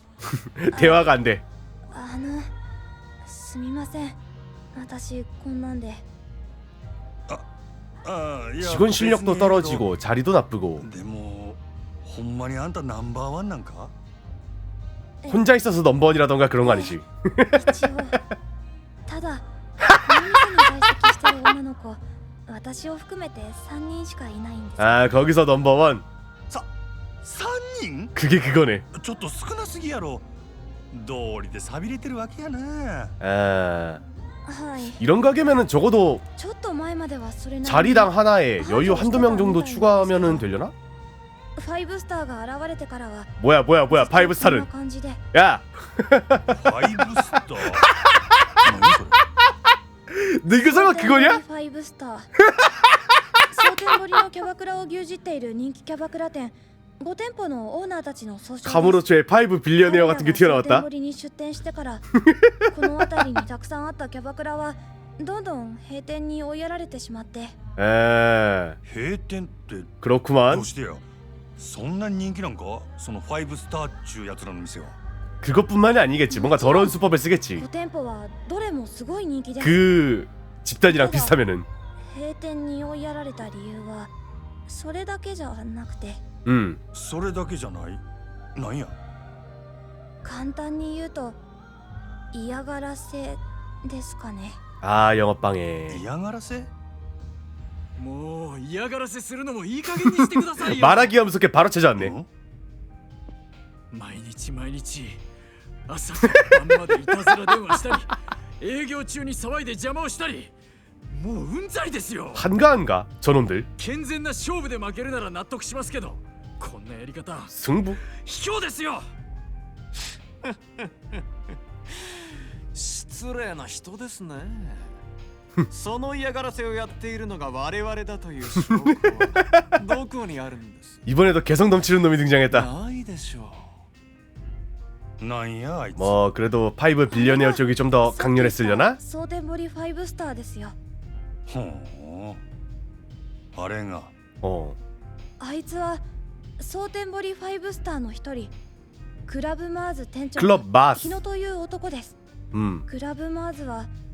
대화가 안 돼. あのすみません私こんなんで 아, 야, 직원 실력도 떨어지고 자리도 나쁘고 でもほんまにあんたナンバーワンなんか 혼자 있어서 넘버원이라던가 그런 거 아니지? 一応 ただこの店に在籍してる女の子私を含めて3人しかいないんですああ거기서 넘버원 3人 그게 그거네 ちょっと少なすぎやろ道理で寂れてるわけやな아 はい 이런 가게면은 적어도 ちょっと前まではそれなりに 자리당 하나에 여유 한두 명 정도 추가하면은 되려나? ファイブスターが現れてからは 뭐야 뭐야 뭐야 ずっとこん 파이브스타는 な感じで야 ファイブスター 何それ너 이거 설마 フ 그거냐? ァイブスター蒼天堀のキャバクラを牛耳っている人気キャバクラ店5店舗のオーナーたちの総称가무로초의파イブ빌リオネアが.に出店してからこの辺りにたくさんあったキャバクラはどんどん閉店に追いやられてしまって。에閉店って그렇구 만. どうしてよ。そんなに人気なんか？そのファイブスターっちゅうやつらの店は。그것뿐만이 아니겠 지. 뭔가 더러운 수법을 쓰겠 지. 5店舗はどれもすごい人気で。그 집단이랑 비슷하면 은. 閉店に追いやられた理由はそれだけじゃなくてうん。それだけじゃない？なんや？簡単に言うと嫌がらせですかね。あ아영업방 해。 嫌がらせ？もう嫌がらせするのもいい加減にしてくださいよ。ラ하は염색해パラチ아じゃん？ね毎日毎日朝から晩までいたずら電話したり 営業中に騒いで邪魔をしたりもううんざりですよ。한가한 가？ 저んで健全な勝負で負けるなら納得しますけど。こんなやり方。卑怯ですよ。失礼な人ですね。その嫌がらせをやっているのが我々だという証拠はどこにあるんです？이번에도 개성 넘치는 놈이 등장했 다. ないでしょ뭐그래도 파이브 빌리어쪽이 좀 더 강렬했으려 나? ファイブスタですよ。あれが。 어。 蒼天堀ファイブスターの一人クラブマーズ店長クロバース。日野という男です、うん、クラブマーズは